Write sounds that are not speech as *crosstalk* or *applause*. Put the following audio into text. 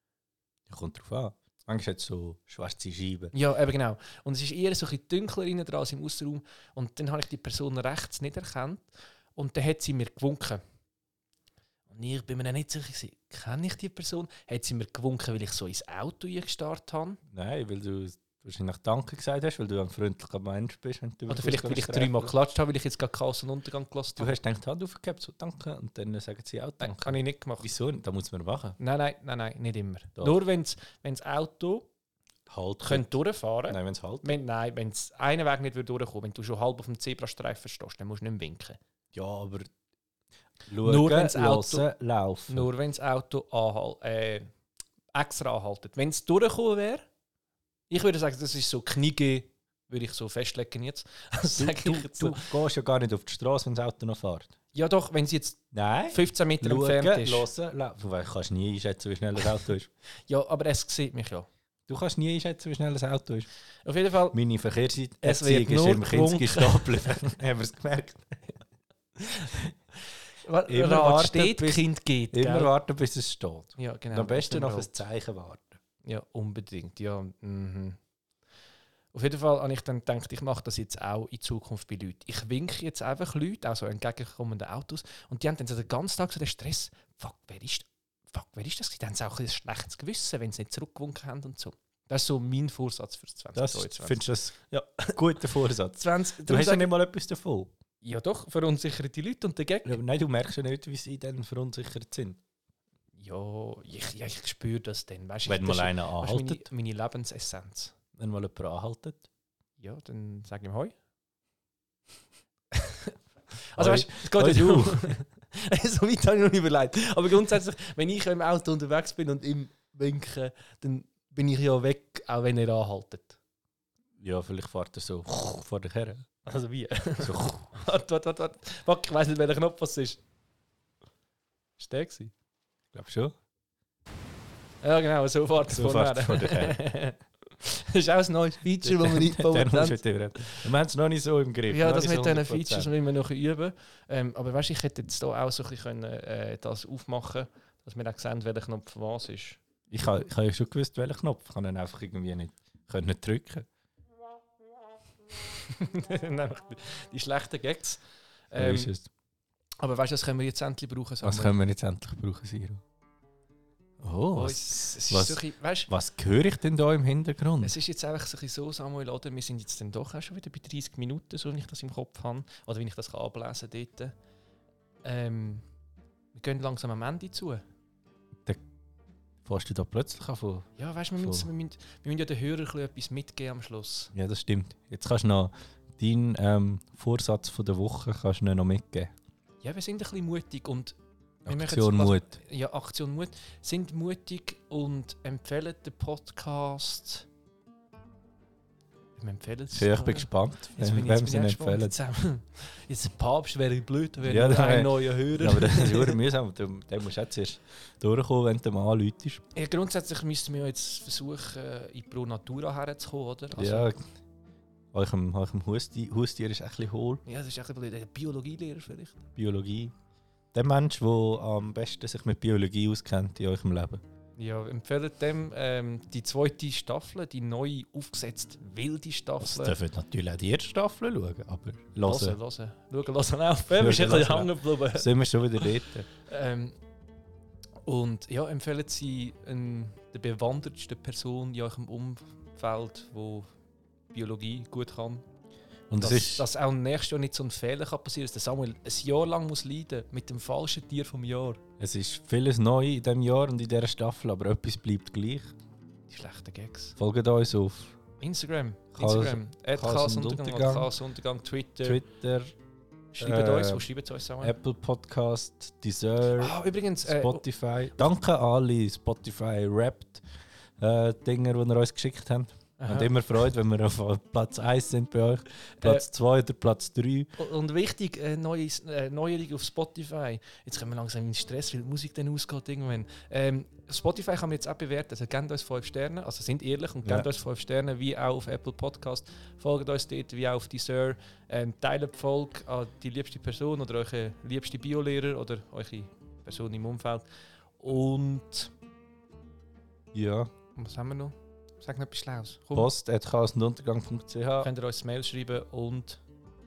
Kommt drauf an. Manchmal hat es so schwarze Scheiben. Ja, eben genau. Und es ist eher so ein bisschen dunkler innen dran als im Außenraum. Und dann habe ich die Person rechts nicht erkannt und dann hat sie mir gewunken. Und ich bin mir dann nicht sicher, gewesen, kenne ich die Person? Hat sie mir gewunken, weil ich so ins Auto eingestarrt habe? Nein, weil du wahrscheinlich Danke gesagt hast, weil du ein freundlicher Mensch bist. Wenn du über Oder vielleicht, weil ich Fussgänger dreimal streifen. geklatscht habe, weil ich jetzt gerade Chaos und Untergang gelassen Du habe. hast gedacht, Hand aufgehabt, so danke, und dann sagen sie auch Nein, danke. habe ich nicht gemacht. Wieso nicht? Da muss man machen. Nein, nein, nein, nein, nicht immer. Doch. Nur wenn das Auto Halt. könnte durchfahren Nein, wenn es halt. Wenn, nein, wenn es einen Weg nicht würde durchkommen wenn du schon halb auf dem Zebrastreifen stehst, dann musst du nicht mehr winken. Ja, aber. Nur wenn's hören, Auto- hören, laufen. Nur wenn das Auto anhal äh, extra anhaltet. Wenn es durchgekommen wäre, ich würde sagen, das ist so Kniege, würde ich so festlegen jetzt. *laughs* du, Sag ich du, jetzt du so. gehst ja gar nicht auf die Straße, wenn das Auto noch fährt. Ja doch, wenn es jetzt Nein. 15 Meter Schauen, entfernt ist. hören, laufen. Weil Du kannst nie einschätzen, wie schnell ein Auto *laughs* ist. Ja, aber es sieht mich ja. Du kannst nie einschätzen, wie schnell ein Auto ist. Auf jeden Fall, Meine Verkehrserziehung Es wird ist nur im gewunken. Kindsgestapel. *laughs* *laughs* Haben wir es gemerkt? Wa- Immer Rat warten, steht, bis- Kind geht. Immer gell? warten, bis es steht. Ja, genau. Am besten Immer auf ein warten. Zeichen warten. Ja, unbedingt. Ja, mhm. Auf jeden Fall habe ich dann gedacht, ich mache das jetzt auch in Zukunft bei Leuten. Ich winke jetzt einfach Leute, also entgegenkommenden Autos, und die haben dann so den ganzen Tag so den Stress, fuck, wer ist, fuck, wer ist das? Die haben auch ein bisschen ein schlechtes Gewissen, wenn sie nicht zurückgewunken haben und so. Das ist so mein Vorsatz für Das 2022. findest du das *laughs* ja. *laughs* guter Vorsatz. 20, Du hast ja ja, nicht mal etwas davon. ja doch, verunsicherte Leute und dagegen Aber Nein, du merkst ja nicht, nou wie sie dann verunsichert sind. Ja, ich, ja, ich spüre das dann. Weißt, Wenn ich, mal das einer ist meine, anhaltet, meine Lebensessenz. wenn mal jemand anhaltet. Ja, dann sag ihm *laughs* Hoi. also, weißt, es geht Hoi, ja du. *laughs* so weit habe ich noch nicht überlegt. Aber grundsätzlich, wenn ich im Auto unterwegs *laughs* bin und ihm winke, dann bin ich ja weg, auch wenn er anhaltet. Ja, vielleicht fährt er *laughs* so vor dich *laughs* her. Also wie? So, *laughs* warte, warte, warte, warte. Fuck, ich weiß nicht, welcher Knopf das ist. Ist der gewesen? glaub schon. Ja, nou, genau, so fährt es So vorne fährt's vor dir *laughs* her. Das ist auch ein neues *laughs* Feature, das wir Dann eingebaut musst du haben. mit dem reden. Wir haben es noch nicht so im Griff. Ja, noch das nicht mit so 100%. diesen Features müssen wir noch ein bisschen üben. Ähm, aber weißt du, ich hätte jetzt hier auch so ein bisschen können, äh, das aufmachen dass wir auch sehen, welcher Knopf was ist. *laughs* Ich habe ich ha ja schon gewusst, welchen Knopf. Ich kann ihn einfach irgendwie nicht können nicht drücken. Nämlich die- die schlechten Gags. So Ähm, ist es. aber weißt du, das können wir jetzt endlich brauchen. Was Samuel. können wir jetzt endlich brauchen, Siro? Oh, Oh, was, es, es, was- ist so ein bisschen, weißt, was höre ich denn da im du, Hintergrund? es ist jetzt einfach so, ein bisschen so, Samuel, oder? wir sind jetzt dann doch auch schon wieder bei 30 Minuten, so wie ich das im Kopf habe. Oder wie ich das kann ablesen kann dort. Ähm, wir gehen langsam am Ende zu. Fährst du da plötzlich an? von- Ja, weißt du, wir, Voll. müssen, wir, müssen, wir müssen ja den Hörern ein bisschen etwas mitgeben am Schluss. Ja, das stimmt. Jetzt kannst du noch deinen ähm, Vorsatz von der Woche kannst du ihnen noch mitgeben. Ja, wir sind ein bisschen mutig und wir machen jetzt Aktion was- Mut. Ja, Aktion Mut. Sind mutig und empfehlen den Podcast. Wir empfehlen es. Ja, ich bin gespannt, Jetzt bin wem ich, wem jetzt bin ich sie ihn auch gespannt. empfehlen. Jetzt, haben wir- *laughs* jetzt ein Papst wäre blöd, wenn Ja, wir da wär- einen neuen Hörer. Ja, aber *laughs* das ist sehr mühsam. Du- Den musst du jetzt erst durchkommen, wenn du mal anläutest. ja, grundsätzlich müssten wir jetzt versuchen, äh, in Pro Natura herzukommen, oder? Also- Ja, eurem, eurem Haustier, Haustier ist ein bisschen hohl. ja, das ist echt ein bisschen der Biologielehrer vielleicht. Biologie. Der Mensch, der am besten sich mit Biologie auskennt in eurem Leben. Ja, empfehlen dem ähm, die zweite Staffel, die neu aufgesetzte wilde Das Staffel. dürfen natürlich auch die erste Staffel schauen, aber Hören, hören. hören. Schauen, hören auf. Wir sind ein Hören, bisschen hören. hängen geblieben. Sind wir schon wieder dort? Ähm, und ja, empfehlen Sie ähm, der bewandertsten Person in eurem Umfeld, wo Biologie gut kann. *laughs* Und dass, das ist, dass auch nächstes Jahr nicht so ein Fehler kann passieren dass der Samuel ein Jahr lang muss leiden mit dem falschen Tier vom Jahr. es ist vieles neu in diesem Jahr und in dieser Staffel, aber etwas bleibt gleich. Die schlechten Gags. Folgt uns auf Instagram. Chaos- Instagram. At Chaos Chaos und Untergang. Untergang. Chaos Untergang. Twitter. Twitter, Schreibt äh, uns. Wo schreibt uns, Samuel? Apple Podcast, Deezer, Ah, übrigens. Äh, Spotify. Danke an alle Spotify Wrapped äh, Dinger, die ihr uns geschickt habt. aha. Und immer freut, wenn wir auf Platz 1 sind bei euch, Platz 2 oder Platz 3. Und- Und wichtig, äh, neues, äh, Neuerung auf Spotify. Jetzt kommen wir langsam in Stress, weil die Musik dann ausgeht irgendwann. Ähm, Spotify kann man jetzt auch bewerten. Also gebt uns 5 Sterne, also sind ehrlich und gebt Ja. uns 5 Sterne, wie auch auf Apple Podcast. Folgt uns dort, wie auch auf Deezer. Ähm, teilt die Folge an die liebste Person oder eure liebste Biolehrer oder eure Person im Umfeld. Und Ja, was haben wir noch? Sag noch etwas Schlaues. Komm, post.chaosunduntergang.ch. könnt ihr uns Mail schreiben und...